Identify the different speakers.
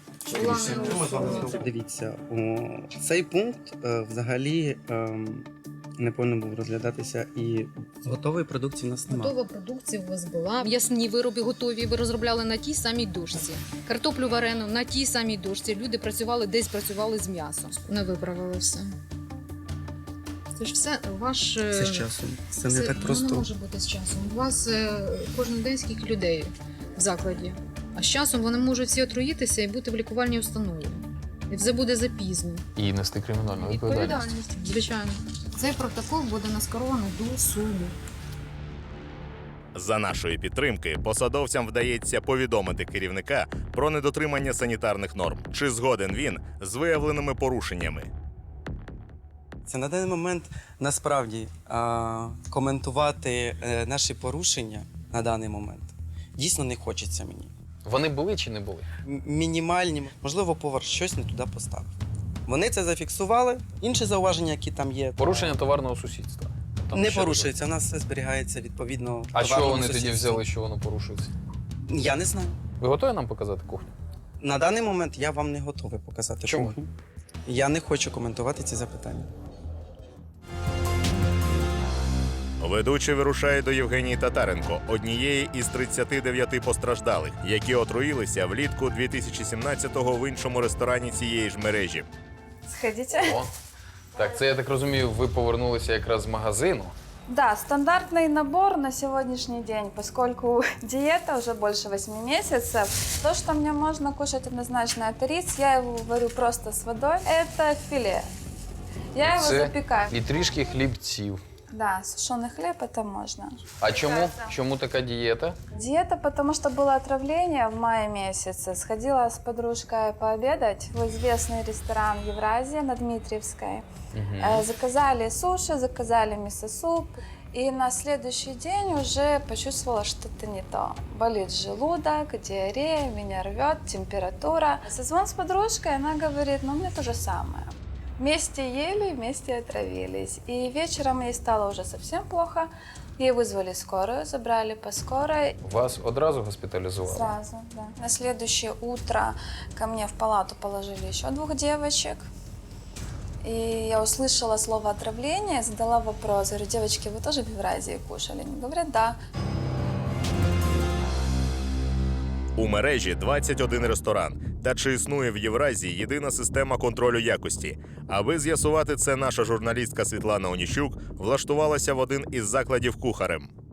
Speaker 1: Дивіться, о, цей пункт е, взагалі ем, не повинен був розглядатися і готової продукції в нас немає.
Speaker 2: Готова продукція у вас була. М'ясні вироби готові. Ви розробляли на тій самій дошці. Картоплю варену на тій самій дошці. Люди працювали десь працювали з м'ясом. Не виправили все. Це ж все ваш. е,
Speaker 1: Це з часом. Це не так
Speaker 2: воно не може бути з часом. У вас е, кожен день скільки людей в закладі. А з часом вони можуть всі отруїтися і бути в лікувальній установі. І все буде запізно.
Speaker 3: І нести кримінальну відповідальність.
Speaker 2: Відповідальність, звичайно. Цей протокол буде наскерований до суду.
Speaker 4: За нашої підтримки посадовцям вдається повідомити керівника про недотримання санітарних норм. Чи згоден він з виявленими порушеннями?
Speaker 1: Це на даний момент насправді а, коментувати е, наші порушення на даний момент дійсно не хочеться мені.
Speaker 3: Вони були чи не були?
Speaker 1: М- Мінімальні, можливо, повар щось не туди поставив. Вони це зафіксували. Інші зауваження, які там є,
Speaker 3: Порушення товарного сусідства. Там
Speaker 1: не
Speaker 3: ще
Speaker 1: порушується. У нас все зберігається відповідно.
Speaker 3: А що
Speaker 1: товарному
Speaker 3: вони тоді
Speaker 1: сусідству.
Speaker 3: взяли, що воно порушується?
Speaker 1: Я не знаю.
Speaker 3: Ви готові нам показати кухню?
Speaker 1: На даний момент я вам не готовий показати
Speaker 3: Чому?
Speaker 1: кухню. Я не хочу коментувати ці запитання.
Speaker 4: Ведучий вирушає до Євгенії Татаренко, однієї із 39 постраждалих, які отруїлися влітку 2017-го в іншому ресторані цієї ж мережі.
Speaker 5: Сходите.
Speaker 3: О, так, це я так розумію, ви повернулися якраз з магазину.
Speaker 5: Да, стандартний набор на сьогоднішній день, оскільки дієта вже більше 8 місяців. То, что мне можно кушать однозначно, это рис, я його варю просто з водою. Це филе. Я його
Speaker 3: Це
Speaker 5: запекаю.
Speaker 3: І трішки хлібців.
Speaker 5: Да, сушеный хлеб это можно.
Speaker 3: А чому? Чому така дієта?
Speaker 5: Диета, потому что было отравление в мае месяце. Сходила с подружкой пообедать в известный ресторан Евразия на Дмитриевской. Э, Заказали суши, заказали мисо-суп. И на следующий день уже почувствовала что-то не то. Болит желудок, диарея, меня рвет, температура. Созвон с подружкой, она говорит, ну мне то же самое. Вместе ели, вместе отравились. И вечером ей стало уже совсем плохо. Ей вызвали скорую, забрали по скорой.
Speaker 3: Вас одразу госпіталізували?
Speaker 5: Сразу, да. На следующее утро ко мне в палату положили еще двух девочек. И я услышала слово отравление, задала вопрос. Говорю, девочки, вы тоже в Евразии кушали? Они говорят, да.
Speaker 4: У мережі 21 ресторан. Та чи існує в Євразії єдина система контролю якості? Аби з'ясувати це, наша журналістка Світлана Оніщук влаштувалася в один із закладів кухарем.